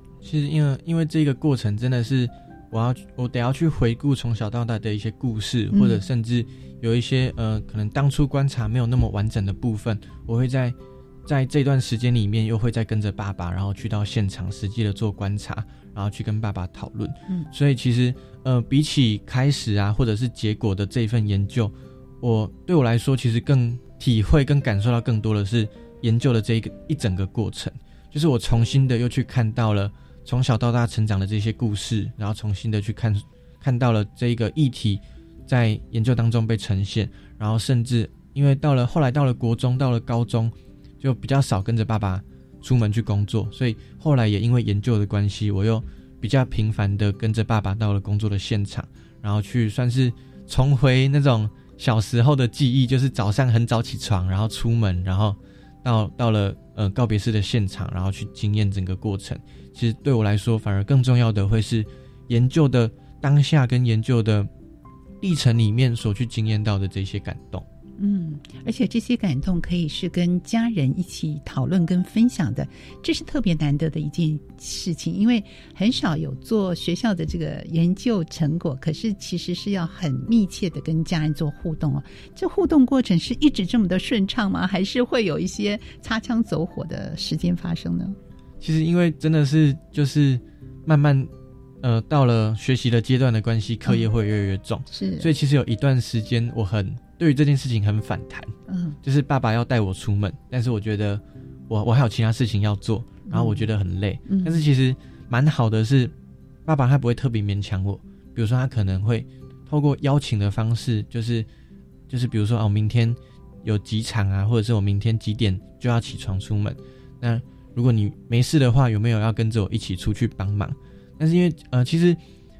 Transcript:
其实，因为因为这个过程真的是我要我得要去回顾从小到大的一些故事，或者甚至有一些呃可能当初观察没有那么完整的部分，我会在在这段时间里面又会再跟着爸爸，然后去到现场实际的做观察，然后去跟爸爸讨论。嗯，所以其实呃比起开始啊或者是结果的这一份研究。我对我来说，其实更体会、更感受到更多的是研究的这一个一整个过程，就是我重新的又去看到了从小到大成长的这些故事，然后重新的去看看到了这一个议题在研究当中被呈现，然后甚至因为到了后来到了国中、到了高中，就比较少跟着爸爸出门去工作，所以后来也因为研究的关系，我又比较频繁的跟着爸爸到了工作的现场，然后去算是重回那种。小时候的记忆就是早上很早起床，然后出门，然后到到了呃告别式的现场，然后去经验整个过程。其实对我来说，反而更重要的会是研究的当下跟研究的历程里面所去经验到的这些感动。嗯，而且这些感动可以是跟家人一起讨论跟分享的，这是特别难得的一件事情，因为很少有做学校的这个研究成果，可是其实是要很密切的跟家人做互动哦。这互动过程是一直这么的顺畅吗？还是会有一些擦枪走火的时间发生呢？其实因为真的是就是慢慢呃到了学习的阶段的关系，课业会越来越重，是，所以其实有一段时间我很。对于这件事情很反弹，嗯，就是爸爸要带我出门，但是我觉得我我还有其他事情要做，然后我觉得很累，嗯，但是其实蛮好的是，爸爸他不会特别勉强我，比如说他可能会透过邀请的方式，就是就是比如说哦，明天有几场啊，或者是我明天几点就要起床出门，那如果你没事的话，有没有要跟着我一起出去帮忙？但是因为呃，其实